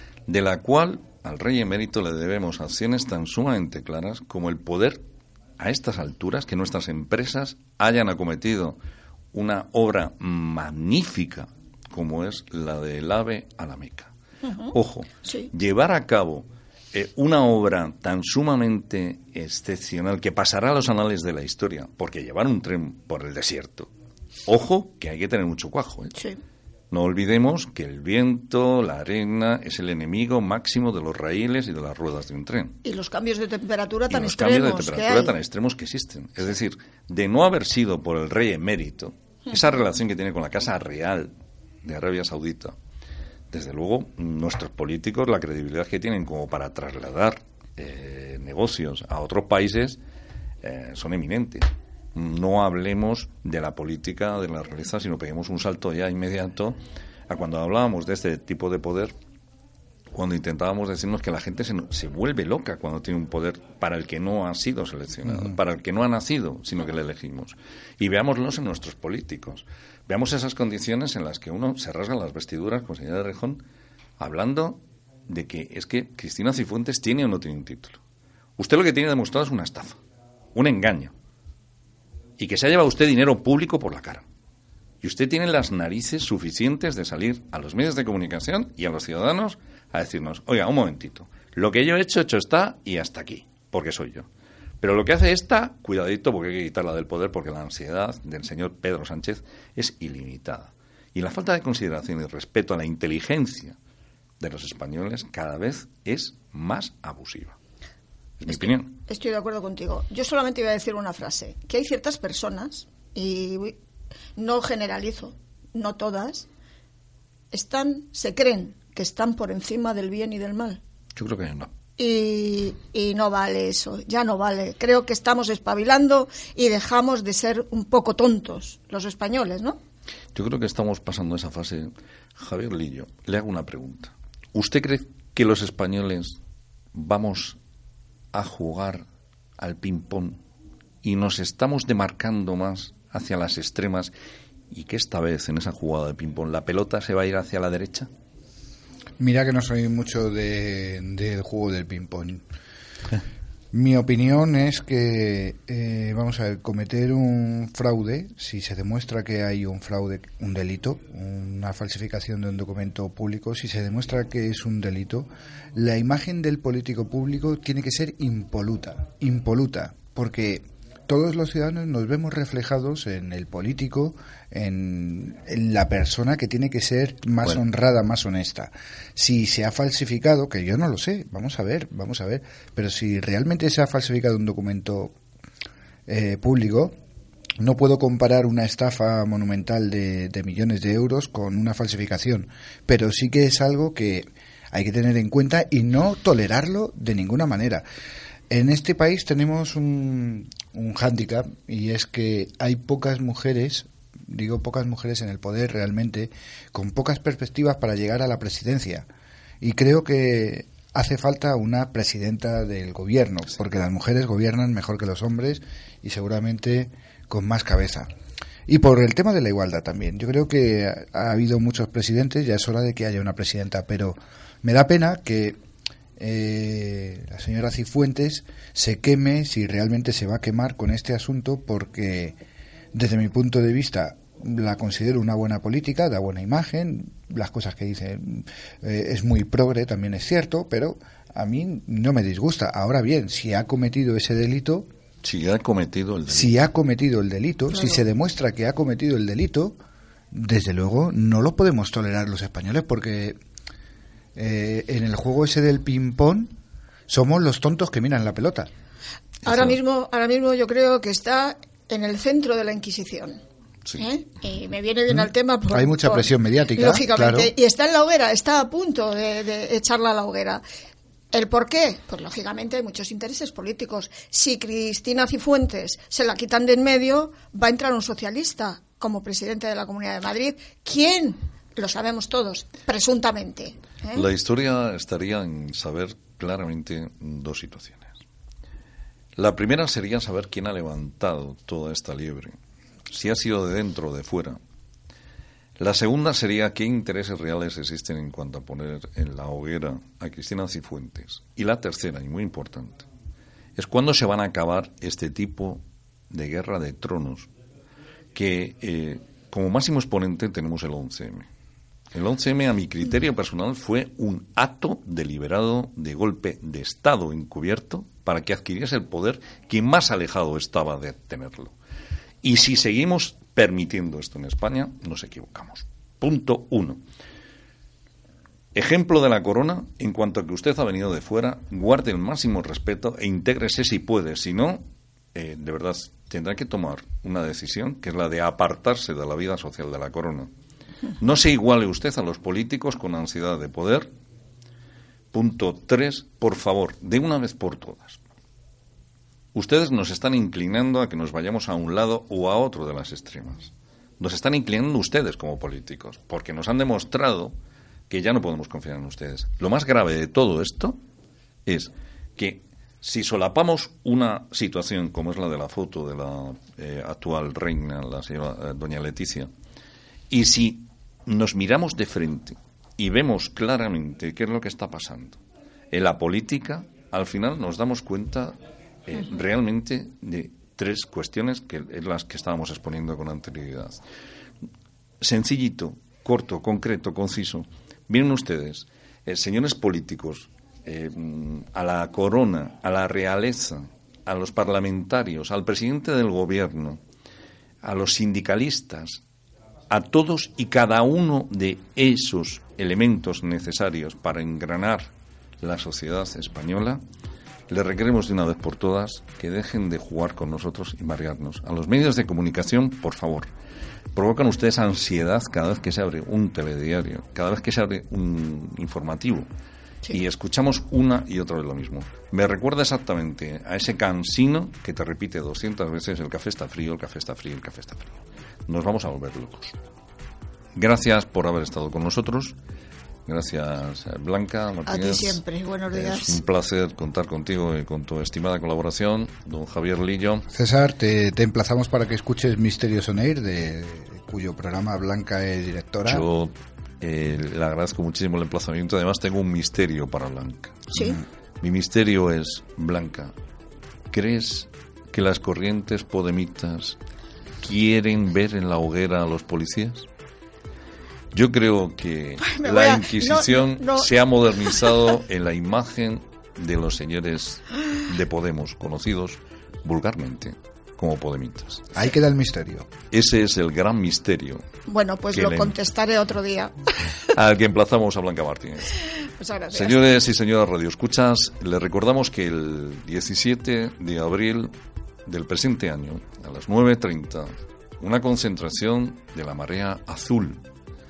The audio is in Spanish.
de la cual al rey emérito le debemos acciones tan sumamente claras como el poder a estas alturas que nuestras empresas hayan acometido una obra magnífica como es la del AVE a la Meca. Ojo, llevar a cabo eh, una obra tan sumamente excepcional que pasará a los anales de la historia, porque llevar un tren por el desierto, ojo que hay que tener mucho cuajo. ¿eh? No olvidemos que el viento, la arena, es el enemigo máximo de los raíles y de las ruedas de un tren. Y los cambios de temperatura tan los extremos. cambios de temperatura tan extremos que existen. Es decir, de no haber sido por el rey emérito, esa relación que tiene con la Casa Real de Arabia Saudita, desde luego, nuestros políticos, la credibilidad que tienen como para trasladar eh, negocios a otros países, eh, son eminentes no hablemos de la política de la realeza, sino peguemos un salto ya inmediato a cuando hablábamos de este tipo de poder, cuando intentábamos decirnos que la gente se, se vuelve loca cuando tiene un poder para el que no ha sido seleccionado, para el que no ha nacido, sino que le elegimos. Y veámoslos en nuestros políticos. Veamos esas condiciones en las que uno se rasga las vestiduras, como señora de Rejón, hablando de que es que Cristina Cifuentes tiene o no tiene un título. Usted lo que tiene demostrado es una estafa, un engaño y que se ha llevado usted dinero público por la cara. Y usted tiene las narices suficientes de salir a los medios de comunicación y a los ciudadanos a decirnos, oiga, un momentito, lo que yo he hecho, hecho está y hasta aquí, porque soy yo. Pero lo que hace esta, cuidadito, porque hay que quitarla del poder, porque la ansiedad del señor Pedro Sánchez es ilimitada. Y la falta de consideración y respeto a la inteligencia de los españoles cada vez es más abusiva. Es mi opinión. Estoy de acuerdo contigo. Yo solamente iba a decir una frase, que hay ciertas personas, y no generalizo, no todas, están, se creen que están por encima del bien y del mal. Yo creo que no. Y, y, no vale eso, ya no vale. Creo que estamos espabilando y dejamos de ser un poco tontos los españoles, ¿no? Yo creo que estamos pasando esa fase. Javier Lillo, le hago una pregunta. ¿Usted cree que los españoles vamos a jugar al ping-pong y nos estamos demarcando más hacia las extremas y que esta vez en esa jugada de ping-pong la pelota se va a ir hacia la derecha? Mira que no soy mucho del de, juego del ping-pong. Mi opinión es que, eh, vamos a ver, cometer un fraude, si se demuestra que hay un fraude, un delito, una falsificación de un documento público, si se demuestra que es un delito, la imagen del político público tiene que ser impoluta, impoluta, porque todos los ciudadanos nos vemos reflejados en el político, en, la persona que tiene que ser más honrada, más honesta. Si se ha falsificado, que yo no lo sé, vamos a ver, vamos a ver, pero si realmente se ha falsificado un documento eh, público, no puedo comparar una estafa monumental de, de millones de euros con una falsificación, pero sí que es algo que hay que tener en cuenta y no tolerarlo de ninguna manera. En este país tenemos un, un hándicap y es que hay pocas mujeres, digo pocas mujeres en el poder realmente, con pocas perspectivas para llegar a la presidencia. Y creo que hace falta una presidenta del gobierno, porque las mujeres gobiernan mejor que los hombres y seguramente con más cabeza. Y por el tema de la igualdad también. Yo creo que ha habido muchos presidentes, ya es hora de que haya una presidenta, pero me da pena que eh, la señora Cifuentes se queme si realmente se va a quemar con este asunto porque desde mi punto de vista la considero una buena política, da buena imagen, las cosas que dice eh, es muy progre, también es cierto, pero a mí no me disgusta. Ahora bien, si ha cometido ese delito... Si ha cometido el delito. Si ha cometido el delito, si se demuestra que ha cometido el delito, desde luego no lo podemos tolerar los españoles porque eh, en el juego ese del ping-pong somos los tontos que miran la pelota. Ahora mismo, ahora mismo yo creo que está en el centro de la Inquisición. ¿Eh? Y me viene bien al tema. Hay mucha presión mediática. Lógicamente. Y está en la hoguera, está a punto de, echarla a la hoguera. ¿El por qué? Pues lógicamente hay muchos intereses políticos. Si Cristina Cifuentes se la quitan de en medio, va a entrar un socialista como presidente de la Comunidad de Madrid. ¿Quién? Lo sabemos todos, presuntamente. ¿Eh? La historia estaría en saber claramente dos situaciones. La primera sería saber quién ha levantado toda esta liebre, si ha sido de dentro o de fuera. La segunda sería qué intereses reales existen en cuanto a poner en la hoguera a Cristina Cifuentes. Y la tercera, y muy importante, es cuándo se van a acabar este tipo de guerra de tronos que eh, como máximo exponente tenemos el 11M. El 11M, a mi criterio personal, fue un acto deliberado de golpe de Estado encubierto para que adquiriese el poder quien más alejado estaba de tenerlo. Y si seguimos permitiendo esto en España, nos equivocamos. Punto uno. Ejemplo de la corona, en cuanto a que usted ha venido de fuera, guarde el máximo respeto e intégrese si puede. Si no, eh, de verdad, tendrá que tomar una decisión que es la de apartarse de la vida social de la corona no se iguale usted a los políticos con ansiedad de poder. Punto tres, por favor, de una vez por todas. Ustedes nos están inclinando a que nos vayamos a un lado o a otro de las extremas. Nos están inclinando ustedes como políticos, porque nos han demostrado que ya no podemos confiar en ustedes. Lo más grave de todo esto es que si solapamos una situación como es la de la foto de la eh, actual reina, la señora eh, doña Leticia, y si nos miramos de frente y vemos claramente qué es lo que está pasando en la política, al final nos damos cuenta eh, realmente de tres cuestiones que es las que estábamos exponiendo con anterioridad. sencillito, corto, concreto, conciso. Miren ustedes, eh, señores políticos, eh, a la corona, a la realeza, a los parlamentarios, al presidente del gobierno, a los sindicalistas, a todos y cada uno de esos elementos necesarios para engranar la sociedad española, le requeremos de una vez por todas que dejen de jugar con nosotros y marearnos. A los medios de comunicación, por favor, provocan ustedes ansiedad cada vez que se abre un telediario, cada vez que se abre un informativo. Y escuchamos una y otra vez lo mismo. Me recuerda exactamente a ese cansino que te repite 200 veces el café está frío, el café está frío, el café está frío. Nos vamos a volver locos. Gracias por haber estado con nosotros. Gracias, Blanca. Martínez. A ti siempre. Buenos días. Es un placer contar contigo y con tu estimada colaboración, don Javier Lillo. César, te, emplazamos para que escuches Misterios on Air, de cuyo programa Blanca es directora. Yo eh, le agradezco muchísimo el emplazamiento. Además, tengo un misterio para Blanca. Sí. Mi misterio es, Blanca, ¿crees que las corrientes podemitas quieren ver en la hoguera a los policías? Yo creo que la Inquisición se ha modernizado en la imagen de los señores de Podemos, conocidos vulgarmente como podemitas. Ahí queda el misterio. Ese es el gran misterio. Bueno, pues lo contestaré otro día. Al que emplazamos a Blanca Martínez. Muchas gracias. Señores y señoras radioescuchas, les recordamos que el 17 de abril del presente año, a las 9.30, una concentración de la marea azul